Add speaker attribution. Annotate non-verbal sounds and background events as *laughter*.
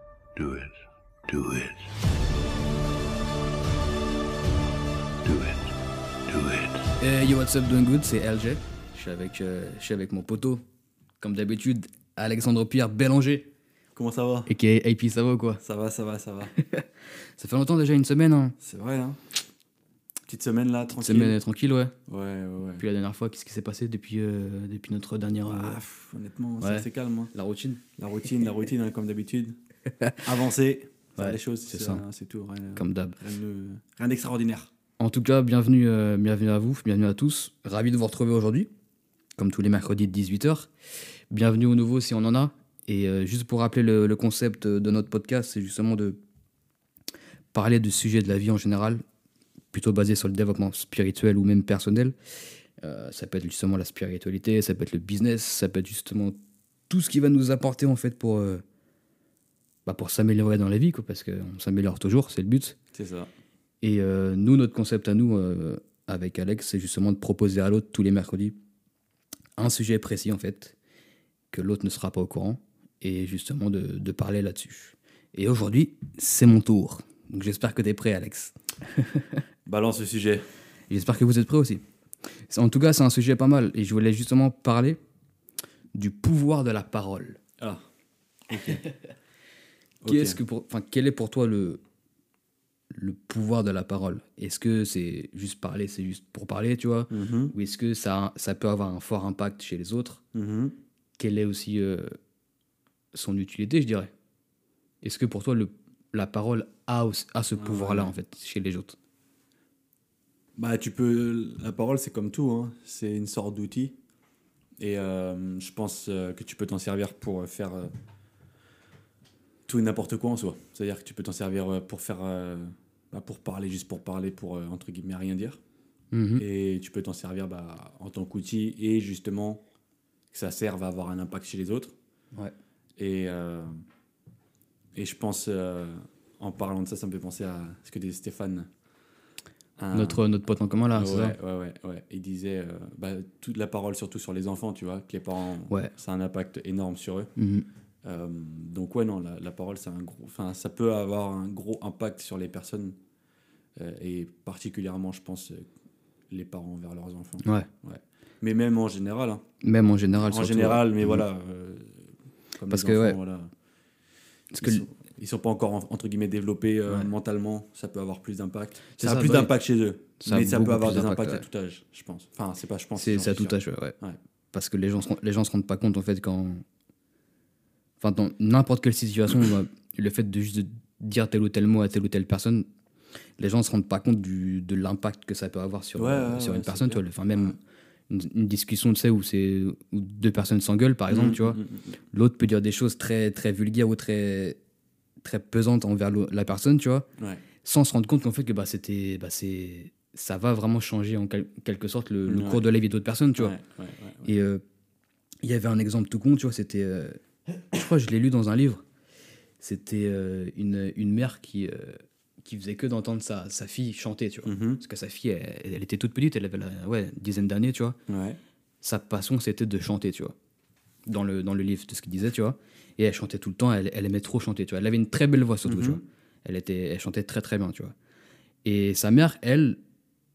Speaker 1: Do it. Do it. Do it. Do it.
Speaker 2: Hey, yo, what's up, doing good, c'est LJ. Je suis avec, euh, je suis avec mon poteau, comme d'habitude, Alexandre Pierre Bélanger,
Speaker 3: Comment ça va
Speaker 2: et qui est AP Savo, quoi.
Speaker 3: Ça va, ça va, ça va.
Speaker 2: Ça fait longtemps déjà, une semaine, hein.
Speaker 3: C'est vrai, hein Petite semaine là,
Speaker 2: Une
Speaker 3: tranquille.
Speaker 2: semaine euh, tranquille, ouais.
Speaker 3: Ouais, ouais, ouais.
Speaker 2: Depuis la dernière fois, qu'est-ce qui s'est passé depuis, euh, depuis notre dernière. euh,
Speaker 3: Ah, pff, honnêtement,
Speaker 2: Ouais.
Speaker 3: c'est assez calme. hein.
Speaker 2: la routine
Speaker 3: La routine, la routine, hein, comme
Speaker 2: *laughs*
Speaker 3: d'habitude. Avancer, faire
Speaker 2: Ouais,
Speaker 3: les choses,
Speaker 2: c'est
Speaker 3: c'est
Speaker 2: ça.
Speaker 3: ça. hein, C'est tout. Rien,
Speaker 2: Comme d'hab.
Speaker 3: rien de- rien d'extraordinaire.
Speaker 2: En tout cas, bienvenue, euh, bienvenue à vous, bienvenue à tous. Ravi de vous retrouver aujourd'hui, comme tous les mercredis de 18h. Bienvenue au nouveau si on en a. Et euh, juste pour rappeler le, le concept euh, de notre podcast, c'est justement de parler du sujet de la vie en général, plutôt basé sur le développement spirituel ou même personnel. Euh, ça peut être justement la spiritualité, ça peut être le business, ça peut être justement tout ce qui va nous apporter en fait pour, euh, bah, pour s'améliorer dans la vie, quoi, parce qu'on s'améliore toujours, c'est le but.
Speaker 3: C'est ça.
Speaker 2: Et euh, nous, notre concept à nous, euh, avec Alex, c'est justement de proposer à l'autre tous les mercredis un sujet précis, en fait, que l'autre ne sera pas au courant, et justement de, de parler là-dessus. Et aujourd'hui, c'est mon tour. Donc j'espère que tu es prêt, Alex.
Speaker 3: Balance le sujet.
Speaker 2: Et J'espère que vous êtes prêts aussi. C'est- En tout cas, c'est un sujet pas mal, et je voulais justement parler du pouvoir de la parole.
Speaker 3: Ah.
Speaker 2: *laughs*
Speaker 3: Ok.
Speaker 2: Qu'est-ce que pour, enfin, quel est pour toi le, le pouvoir de la parole Est-ce que c'est juste parler, c'est juste pour parler, tu vois
Speaker 3: Mhm,
Speaker 2: ou est-ce que ça, ça peut avoir un fort impact chez les autres
Speaker 3: mhm.
Speaker 2: Quelle est aussi euh, son utilité, je dirais Est-ce que pour toi, le, la parole a, aussi- a ce
Speaker 3: Ah,
Speaker 2: pouvoir-là,
Speaker 3: ouais.
Speaker 2: en fait, chez les autres
Speaker 3: Bah, tu peux. La parole, c'est comme tout. hein. C'est une sorte d'outil. Et euh, je pense euh, que tu peux t'en servir pour euh, faire euh, tout et n'importe quoi en soi. C'est-à-dire que tu peux t'en servir euh, pour faire. euh, bah, pour parler, juste pour parler, pour euh, entre guillemets rien dire.
Speaker 2: Mhm.
Speaker 3: Et tu peux t'en servir bah, en tant qu'outil et justement que ça serve à avoir un impact chez les autres.
Speaker 2: Ouais.
Speaker 3: Et, euh, et je pense, euh, en parlant de ça, ça me fait penser à ce que disait Stéphane. Un-
Speaker 2: notre, notre pote en commun, là,
Speaker 3: ouais,
Speaker 2: Ah, c'est ça
Speaker 3: ouais, ouais, ouais. Il disait euh, bah, toute la parole, surtout sur les enfants, tu vois, que les parents,
Speaker 2: Ouais.
Speaker 3: ça a un impact énorme sur eux.
Speaker 2: Mhm.
Speaker 3: Euh, donc ouais, non, la, la parole, c'est un gros, enfin, ça peut avoir un gros impact sur les personnes euh, et particulièrement, je pense, euh, les parents vers leurs enfants.
Speaker 2: Ouais.
Speaker 3: Mais même en général. hein.
Speaker 2: Même en général.
Speaker 3: En
Speaker 2: surtout,
Speaker 3: général,
Speaker 2: ouais.
Speaker 3: mais
Speaker 2: Mhm.
Speaker 3: voilà. euh, comme
Speaker 2: Parce
Speaker 3: les
Speaker 2: que,
Speaker 3: enfants,
Speaker 2: ouais.
Speaker 3: voilà,
Speaker 2: Parce
Speaker 3: ils,
Speaker 2: que
Speaker 3: sont, ils sont pas encore en- entre guillemets développés euh,
Speaker 2: Ouais.
Speaker 3: mentalement. Ça peut avoir plus d'impact.
Speaker 2: C'est
Speaker 3: Ça, a
Speaker 2: ça,
Speaker 3: plus
Speaker 2: bah oui.
Speaker 3: d'impact chez eux,
Speaker 2: Ça a
Speaker 3: mais ça
Speaker 2: beaucoup
Speaker 3: peut avoir
Speaker 2: plus
Speaker 3: des
Speaker 2: d'impact,
Speaker 3: impacts à
Speaker 2: ouais.
Speaker 3: tout âge, je pense. Enfin, c'est pas, je pense.
Speaker 2: c'est
Speaker 3: j'en
Speaker 2: c'est à
Speaker 3: suis
Speaker 2: tout
Speaker 3: sûr.
Speaker 2: âge, ouais. ouais.
Speaker 3: Ouais.
Speaker 2: Parce que les gens ne les gens se rendent pas compte, en fait, quand. Enfin, dans n'importe quelle situation,
Speaker 3: *coughs*
Speaker 2: bah, le fait de juste de dire tel ou tel mot à telle ou telle personne, les gens ne se rendent pas compte du, de l'impact que ça peut avoir sur,
Speaker 3: Ouais,
Speaker 2: euh,
Speaker 3: ouais,
Speaker 2: sur
Speaker 3: ouais,
Speaker 2: une
Speaker 3: c'est
Speaker 2: personne. Tu vois,
Speaker 3: clair.
Speaker 2: le- enfin, même une, une discussion, tu sais, où, c'est- où deux personnes s'engueulent, par exemple,
Speaker 3: Mhm,
Speaker 2: tu vois.
Speaker 3: mhm, mhm.
Speaker 2: L'autre peut dire des choses très, très vulgaires ou très, très pesantes envers l'au- la personne, tu vois
Speaker 3: mm. Ouais.
Speaker 2: sans se rendre compte qu'en fait que bah c'était bah c'est ça va vraiment changer en quel- quelque sorte le, le
Speaker 3: Ouais.
Speaker 2: cours de la vie d'autres personnes tu vois
Speaker 3: Ouais, ouais, ouais, ouais.
Speaker 2: et euh, il y avait un exemple tout con tu vois c'était euh, je crois que je l'ai lu dans un livre c'était euh, une, une mère qui euh, qui faisait que d'entendre sa, sa fille chanter tu vois
Speaker 3: Mhm,
Speaker 2: parce que sa fille elle, elle était toute petite elle avait la- ouais une dizaine d'années tu vois
Speaker 3: ouais.
Speaker 2: sa passion c'était de chanter, tu vois. Dans le, dans le livre, de ce qu'il disait, tu vois. Et elle chantait tout le temps, elle, elle aimait trop chanter, tu vois. Elle avait une très belle voix surtout,
Speaker 3: Mhm.
Speaker 2: tu vois. Elle, était, elle chantait très très bien, tu vois. Et sa mère, elle,